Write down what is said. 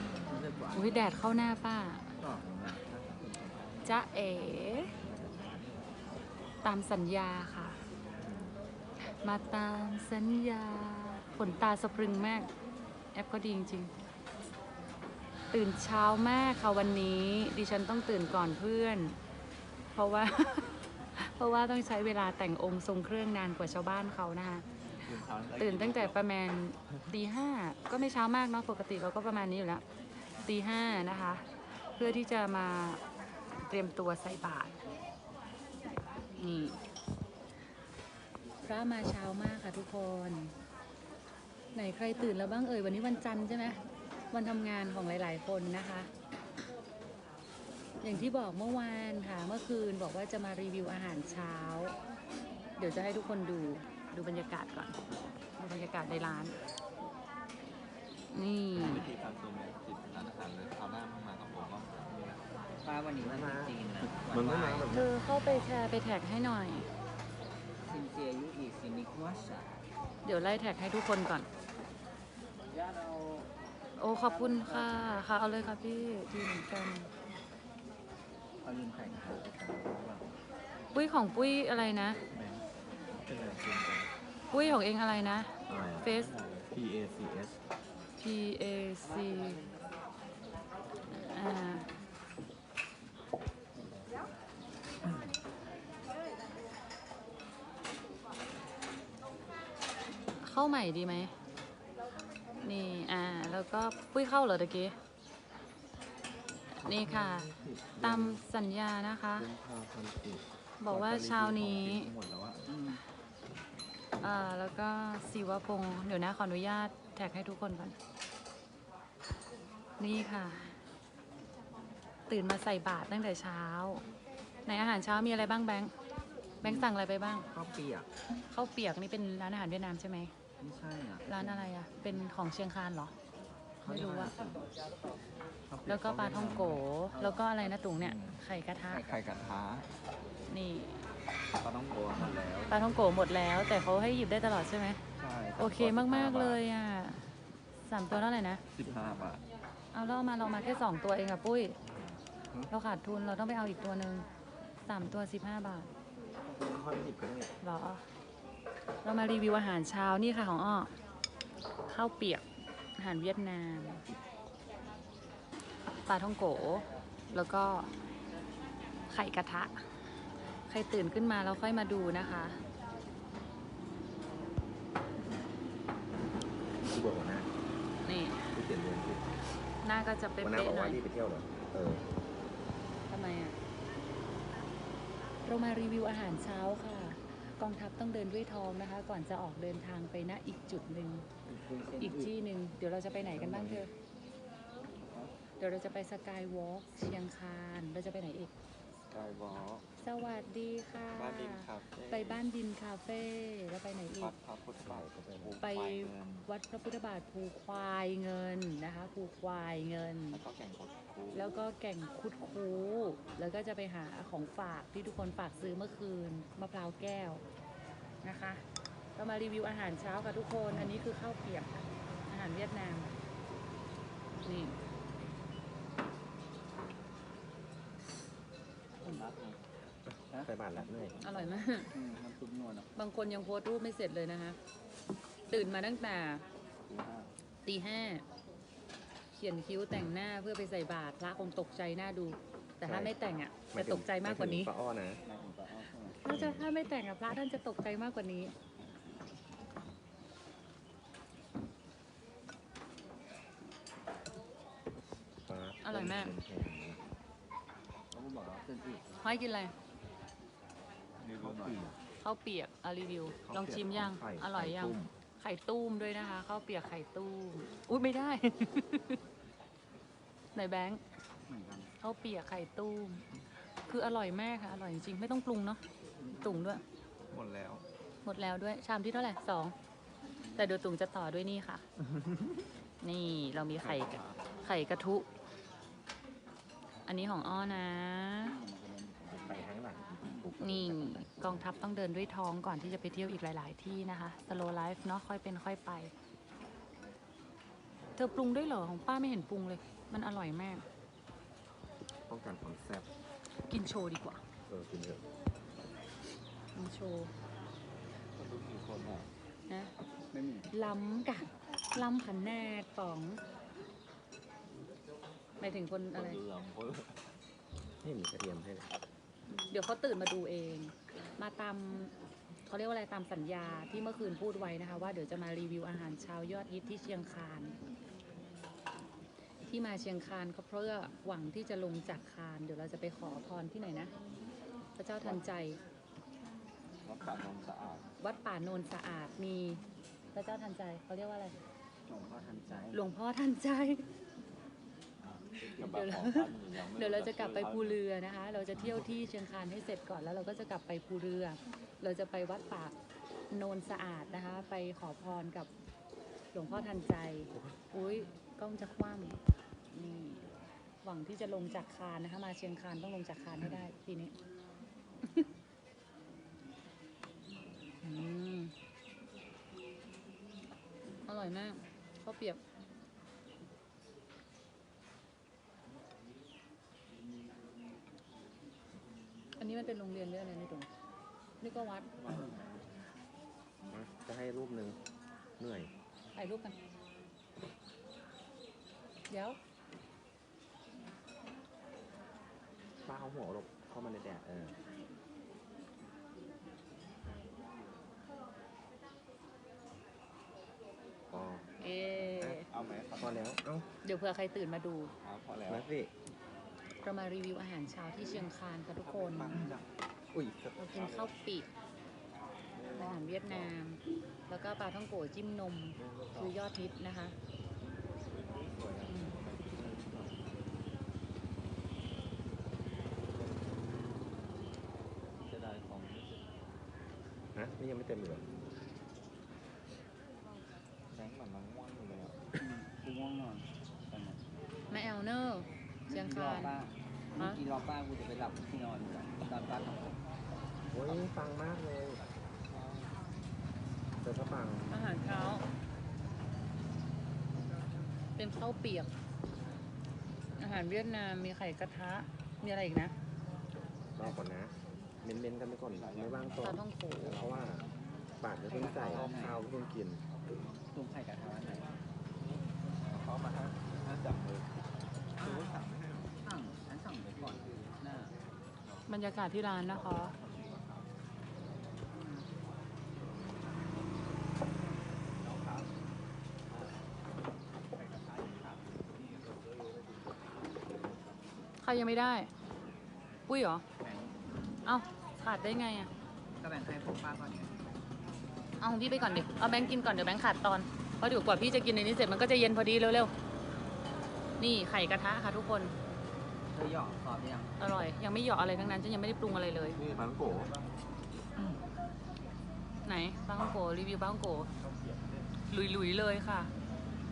ยแดดเข้าหน้าป้าจ๊ะเอ๋ ตามสัญญาค่ะ มาตามสัญญาขนตาสะพรึงมาก แอปก็ดีจริงๆ ตื่นเช้ามากค่ะวันนี้ ดิฉันต้องตื่นก่อนเพื่อน เพราะว่า เพราะว่าต้องใช้เวลาแต่งองค์ทรงเครื่องนานกว่าชาวบ้านเขานะคะตื่นตั้งแต่ประมาณตีห้าก็ไม่เช้ามากเนาะปกติเราก็ประมาณนี้อยู่แล้ว ตีห้านะคะ เพื่อที่จะมาเตรียมตัวใส่บาตรนี่พระมาเช้ามากค่ะทุกคน ไหนใครตื่นแล้วบ้างเอ่ยวันนี้วันจันทร์ใช่ไหมวันทำงานของหลาย ๆ คนนะคะ อย่างที่บอกเมื่อวานค่ะ เมื่อคืนบอกว่าจะมารีวิวอาหารเช้า เดี๋ยวจะให้ทุกคนดูดูบรรยากาศก่อน ดูบรรยากาศในร้าน นี่วิธีการซูมติดร้านอาหารเลยคราวหน้ามึงมากับผมก็นี่นะป้าวันนี้มันจีนนะมันไม่มาแบบเธอเข้าไปแชร์ไปแท็กให้หน่อย ซินเจียยุอีซินิควัชอะเดี๋ยวไล่แท็กให้ทุกคนก่อนญาติเราโอ้ขอบคุณค่ะ ค่ะเอาเลยค่ะพี่ดีเหมือนกันเอาลืมใส่เขาไปทำหรือเปล่าปุ้ยของปุ้ยอะไรนะ แบงค์เป็นอะไรซูมกันปุ้ยของเองอะไรนะอะไรอะ Face P A C S P A C อ่าเข้าใหม่ดีไหม นี่ อ่า แล้วก็ปุ้ยเข้าเหรอตะกี้ นี่ค่ะ ตามสัญญานะคะกุมภาพันธ์สิบบอกว่าเช้านี้หมดแล้วอะอืมอ่าแล้วก็ศิวพงศ์เดี๋ยวนะขออนุญาต แท็กให้ทุกคนก่อน นี่ค่ะ ตื่นมาใส่บาตรตั้งแต่เช้า ในอาหารเช้ามีอะไรบ้างแบงค์ แบงค์สั่งอะไรไปบ้าง ข้าวเปียกข้าวเปียกนี่เป็นร้านอาหารเวียดนามใช่ไหม ไม่ใช่อะร้านอะไรอะเป็นของเชียงคานเหรอ ไม่รู้อะข้าวเปียแล้วก็ปลาท่องโก แล้วก็อะไรนะตุงเนี่ย ไข่กระทะ ไข่ไข่กระทะ นี่ปลาต้องโกนหมดแล้ว ปลาท่องโกหมดแล้ว แต่เขาให้หยิบได้ตลอดใช่ไหม ใช่ โอเคมาก ๆ เลยอะ สามตัวเท่าไหร่นะ สิบห้าบาท เอาเรามาเรามาแค่สองตัวเองอะปุ้ย หืมเราขาดทุนเราต้องไปเอาอีกตัวหนึ่งสามตัวสิบห้าบาทค่อยหยิบก็ได้เหรอ เรามารีวิวอาหารเช้านี่ค่ะของอ้อข้าวเปียกอาหารเวียดนามปลาท่องโก แล้วก็ไข่กระทะ ใครตื่นขึ้นมาแล้วค่อยมาดูนะคะ ที่บอกหัวหน้า นี่ที่เขียนเรียนที่หน้าก็จะเป๊ะหัวหน้าบอกๆหน่ว่าอยรีบไปเที่ยวเหรอเออทำไมอะ เรามารีวิวอาหารเช้าค่ะ กองทัพต้องเดินด้วยท้องนะคะ ก่อนจะออกเดินทางไปณอีกจุดหนึ่ง อีกที่หนึ่งเดี๋ยวเราจะไปไหนกันบ้างเธอ เดี๋ยวเราจะไปสกายวอล์กเชียงคาน เราจะไปไหนอีก กายวอล์กสวัสดีค่ะ บ้านดินคาเฟ่ไปบ้านดินคาเฟ่แล้วไปไหนอีวัก ดพระพุทธบาทก็ไปภูไปควายเงินวัดพระพุทธบาทภูควายเงินนะคะภูควายเงิน แล้วก็แก่งคดคูแล้วก็แก่งคุดคู แล้วก็จะไปหาของฝากที่ทุกคนฝากซื้อเมื่อคืนมะพร้าวแก้วนะคะเรามารีวิวอาหารเช้ากับทุกคน อันนี้คือข้าวเปียกอาหารเวียดนาม นี่ คนรักไงไปบ้านละเหนื่อยอร่อยมากอืมน้ำซุปนวลอะบางคนยังโพสต์รูปไม่เสร็จเลยนะคะ ตื่นมาตั้งแต่ตีห้าเขียนคิ้วแต่งหน้าเพื่อไปใส่บาตรพระคงตกใจหน้าดู แต่ถ้าไม่แต่งอะจะตกใจมากกว่านี้ป้าอ้อนะนายของป้าอ้อใช่ไหมถ้าจะถ้าไม่แต่งอะพระท่านจะตกใจมากกว่านี้ป้าอร่อยมาก เขาก็บอกว่าเส้นอี กห้อยกินอะไรนี่รู้หน่อยข้าวเปียกเอารีวิวข้าวเปียกลองชิมยังไข่อร่อยยังไข่ตุ้มไข่ตุ้มด้วยนะคะข้าวเปียกไข่ตุ้ม อุ้ยไม่ได้ ไหนแบงค์เหมือนกันข้าวเปียกไข่ตุ้ม คืออร่อยมากค่ะ อร่อยจริงๆไม่ต้องปรุงเนาะตุ่งด้วย หมดแล้ว หมดแล้วด้วย ชามที่เท่าไหร่สอง แต่เดี๋ยวตุ่งจะต่อด้วยนี่ค่ะ นี่เรามีไข่กะไข่กระทุ อันนี้ของอ้อนะไปข้างหลัง นี่กองทัพต้องเดินด้วยท้องก่อนที่จะไปเที่ยวอีกหลาย ๆ ที่นะคะ slow life เนาะค่อยเป็นค่อยไปธอปรุงด้วยเหรอของป้าไม่เห็นปรุงเลย มันอร่อยมาก ป้องกันความแซ่บกินโชว์ดีกว่า เออกินเถอะกินโชว์คนดูกี่คนอะนะไม่มีล้ำกะล้ำขันแนกป๋องหมายถึงคนคอะนไรดูสองคนไม่มีกระเทียมให้เลย เดี๋ยวเขาตื่นมาดูเอง มาตามเขาเรียกว่าอะไรตามสัญญาที่เมื่อคืนพูดไว้นะคะ ว่าเดี๋ยวจะมารีวิวอาหารเช้ายอดฮิตที่เชียงคาน ที่มาเชียงคานก็เพื่อหวังที่จะลงจากคาน เดี๋ยวเราจะไปขอพรที่ไหนนะ พระเจ้าทันใจรักษานมสะอาดวัดป่าโนนสะอาดมีพระเจ้าทันใจเขาเรียกว่าอะไร หลวงพ่อทันใจ หลวงพ่อทันใจ เดี๋ยวเราจะกลับไปภูเรือนะคะ เราจะเที่ยวที่เชียงคานให้เสร็จก่อนแล้วเราก็จะกลับไปภูเรือ เราจะไปวัดป่าโนนสะอาดนะคะ ไปขอพรกับหลวงพ่อทันใจ อุ้ยกล้องจะคว่ำนี่หวังที่จะลงจากคานนะคะ มาเชียงคานต้องลงจากคานให้ได้ทีนี้อืมอร่อยมากข้าวเปียก อันนี้มัน เป็นโรงเรียนเรื่องอะไรนี่ตรงนี่ก็วัดนะจะให้รูปหนึ่งเหนื่อยถ่ายรูปกัน เดี๋ยวป้าเอาหัวหลบเข้ามาในแดดเออพอเอ๊ะเอาไหมพอแล้ว เอ้าเดี๋ยวเผื่อใครตื่นมาดู เอาพอแล้ว มาสิ เรามารีวิวอาหารเช้าที่เชียงคานค่ะทุกคนอุ้ยเรากินข้าวปีกอาหารเวียดนาม แล้วก็ปลาท่องโกะจิ้มนมคือยอดฮิตนะคะอืมจะได้ของฮะนี่ยังไม่เต็มเลยเหรอแบงค์เหมือนมันง่วงอยู่เลยอะกูง่วงนอนตอนนั้นแม่แอลเนอร์เชียงรอคานป้าเมื่อกี้ รอป้ากูจะไปหลับที่นอนอยู่ตอนป้าทำผมโอ้ยฟังมากเลยเจอก็ฟังอาหารเช้า เป็นข้าวเปียก อาหารเวียดนามมีไข่กระทะ มีอะไรอีกนะรอก่อนนะ เม้นๆกันไปก่อนไม่ว่างปก่อลาท่องโกเพราะว่าปากจะเพิ่งใส่ข้าวเพิ่งกินตุ้มไข่กระทะไหนเขามาให้ให้จับมือคือว่าสั่งไม่ให้ สั่งฉันสั่งไปก่อนหน้า บรรยากาศที่ร้านนะคะใครยังไม่ได้ ปุ้ยเหรอ แบ่งเอ้าขาดได้ไงอะ ก็แบ่งให้พวกป้าก่อนไงเอาของพี่ไปก่อนดิ เอาแบงค์กินก่อนเดี๋ยวแบงค์ขาดตอน เพราะเดี๋ยวกว่าพี่จะกินในนี้เสร็จมันก็จะเย็นพอดีเร็วๆ นี่ไข่กระทะค่ะทุกคน เธอหยอกซอสยังอร่อย ยังไม่เหยาะอะไรทั้งนั้นฉันยังไม่ได้ปรุงอะไรเลย นี่มันโกไหนบางโกะรีวิวบางโกะลุยๆเลยค่ะ